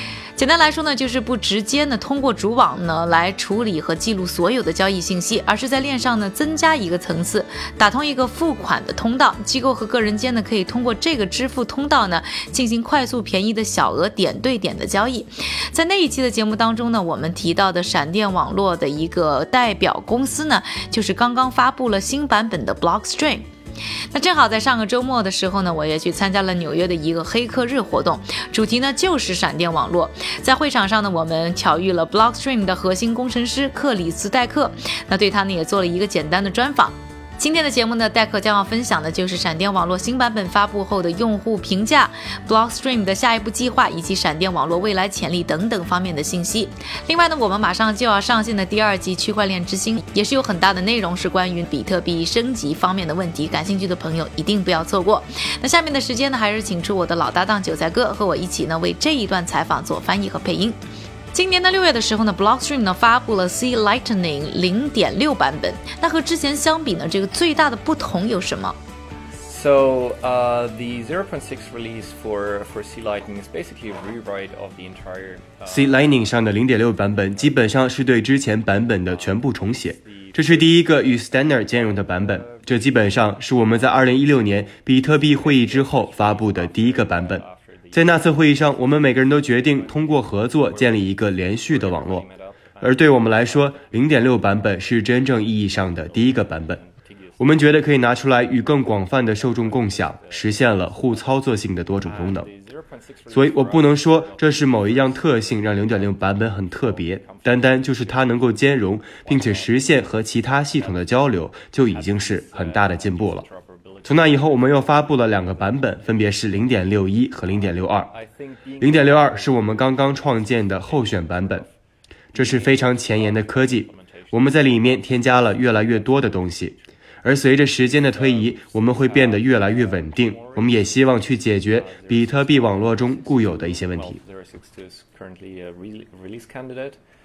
简单来说呢，就是不直接呢通过主网呢来处理和记录所有的交易信息，而是在链上呢增加一个层次，打通一个付款的通道，机构和个人间呢可以通过这个支付通道呢进行快速便宜的小额点对点的交易。在那一期的节目当中呢，我们提到的闪电网络的一个代表公司呢，就是刚刚发布了新版本的 Blockstream。那正好在上个周末的时候呢，我也去参加了纽约的一个黑客日活动，主题呢就是闪电网络。在会场上呢，我们巧遇了 Blockstream 的核心工程师克里斯戴克，那对他呢也做了一个简单的专访。今天的节目呢，戴克将要分享的就是闪电网络新版本发布后的用户评价、Blockstream 的下一步计划以及闪电网络未来潜力等等方面的信息。另外呢，我们马上就要上线的第二季区块链之星也是有很大的内容是关于比特币升级方面的问题，感兴趣的朋友一定不要错过。那下面的时间呢，还是请出我的老搭档韭菜哥和我一起呢，为这一段采访做翻译和配音。今年的六月的时候呢，Blockstream 呢发布了 C Lightning 零点六版本。那和之前相比呢，这个最大的不同有什么？So uh, the 0.6 release for for C Lightning is basically a rewrite of the entire. C Lightning 上的零点六版本基本上是对之前版本的全部重写。这是第一个与 Standard 兼容的版本。这基本上是我们在二零一六年比特币会议之后发布的第一个版本。在那次会议上，我们每个人都决定通过合作建立一个连续的网络。而对我们来说，零点六版本是真正意义上的第一个版本。我们觉得可以拿出来与更广泛的受众共享，实现了互操作性的多种功能。所以我不能说这是某一样特性让零点六版本很特别，单单就是它能够兼容并且实现和其他系统的交流，就已经是很大的进步了。从那以后，我们又发布了两个版本，分别是零点六一和零点六二。零点六二是我们刚刚创建的候选版本，这是非常前沿的科技。我们在里面添加了越来越多的东西，而随着时间的推移，我们会变得越来越稳定。我们也希望去解决比特币网络中固有的一些问题。